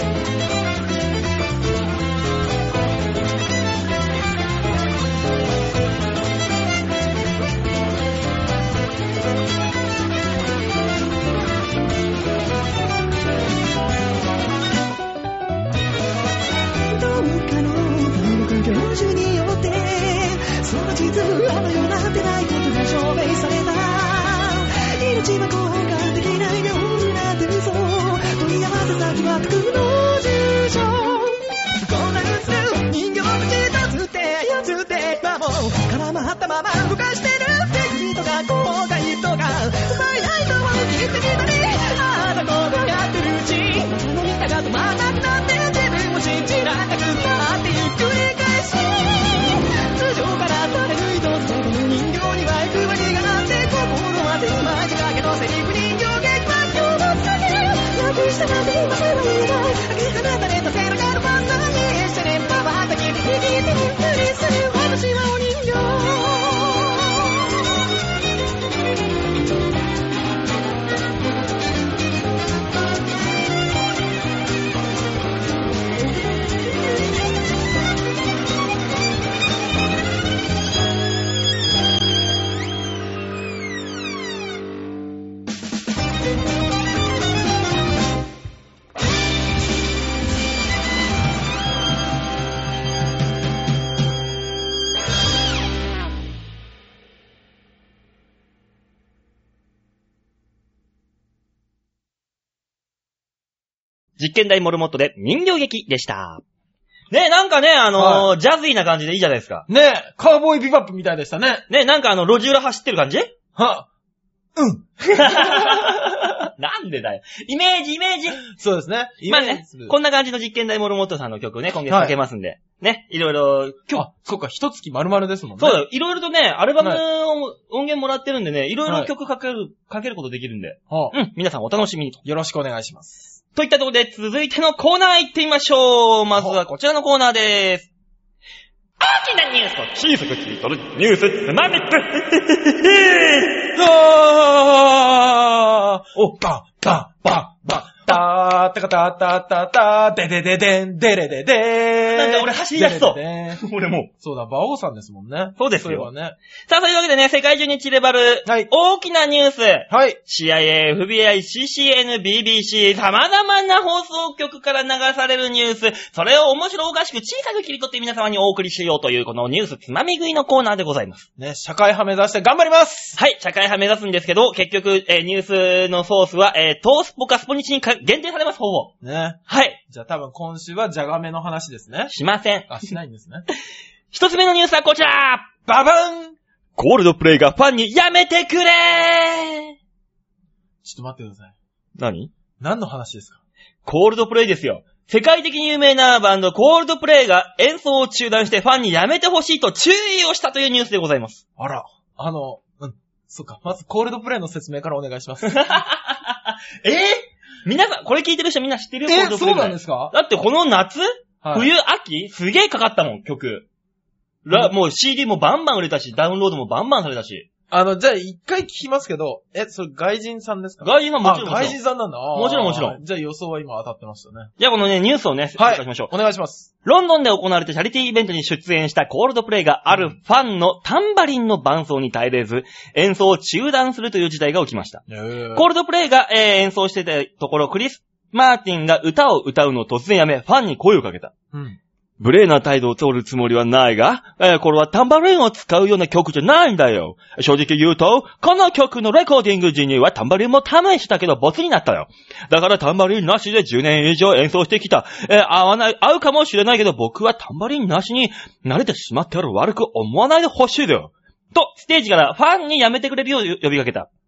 どうかの単独教授によってその実あのようなってないことが証明された命は効果的なようになってみそう問い合わせ先は特の住所混乱する人形の一つって操って今も絡まったまま動かしてる敵とか後悔とかうまいないとは聞いてみたりああだこうだやってるうちその板が止まんなくなって自分を信じられなくなってゆっくり返し通常から誰抜いとその人形には行くわけがなって心は手間にかけどセリフ人形劇は今日もつけなくしたなんて今すぐにいない明け放たれた背中のパンダに一緒にまばたきで握ってゆっくりする私はお人形実験台モルモットで人形劇でした。ねえ、なんかね、あのーはジャズイな感じでいいじゃないですか。ねえ、カウボーイビバップみたいでしたね。ねえ、なんかあの、路地裏走ってる感じは、うん。 なんでだよ。イメージ、イメージ。そうですね。まあねイメージ、こんな感じの実験台モルモットさんの曲をね、今月かけますんで。ね、いろいろ、今日、あ、そっか、一月丸々ですもんね。そうだよ、いろいろとね、アルバムをは音源もらってるんでね、いろいはろい曲かける、かけることできるんで。はあうん、皆さんお楽しみにと。よろしくお願いします。といったところで、続いてのコーナー行ってみましょう。まずはこちらのコーナーでーす。大きなニュースと小さく切り取るニュースつまみくあーお、ば、ば、ば、ば、たー、たかたたたた、ででででん、でれででーなんか俺走り出しそうでれででーん俺もう。そうだ、馬王さんですもんね。そうですよいえばね。さあ、そういうわけでね、世界中に散ればる、はい大きなニュース。はい。 CIA、FBI、CCN、BBC、様々な放送局から流されるニュース、それを面白おかしく小さく切り取って皆様にお送りしようというこのニュースつまみ食いのコーナーでございます。ね、社会派目指して頑張りますはい、社会派目指すんですけど、結局、えーニュースのソースは、えー、トースポかスポニチにか限定されます、ほぼ。ね。はい、じゃあ多分今週はじゃがめの話ですね。しません。あ、しないんですね。一つ目のニュースはこちらババンコールドプレイがファンにやめてくれーちょっと待ってください。何何の話ですかコールドプレイですよ。世界的に有名なバンド、コールドプレイが演奏を中断してファンにやめてほしいと注意をしたというニュースでございます。あら、あの、うん。そっか、まずコールドプレイの説明からお願いします。え皆さん、これ聞いてる人みんな知ってるコールドえ、プレそイうぐらないんですか、だってこの夏、はい冬、秋、すげえかかったもん、曲。ら、うもう CD もバンバン売れたし、ダウンロードもバンバンされたし。あの、じゃあ一回聞きますけど、え、それ外人さんですか外 人はもちろんあも外ちろん。人さんなんだ。あーもちろんもちろ。じゃあ予想は今当たってましたね。じゃあこのね、ニュースをね、紹は介い。しましょう。お願いします。ロンドンで行われたチャリティーイベントに出演したコールドプレイがあるファンのタンバリンの伴奏に耐えれず、演奏を中断するという事態が起きました。えーコールドプレイが、えー演奏してたところ、クリス・マーティンが歌を歌うのを突然やめ、ファンに声をかけた。うん。無礼な態度を取るつもりはないが、えーこれはタンバリンを使うような曲じゃないんだよ。正直言うと、この曲のレコーディング時にはタンバリンも試したけどボツになったよ。だからタンバリンなしで10年以上演奏してきた。えー合わない、合うかもしれないけど僕はタンバリンなしに慣れてしまっておる悪く思わないでほしいだよ。と、ステージからファンにやめてくれるよう呼びかけた。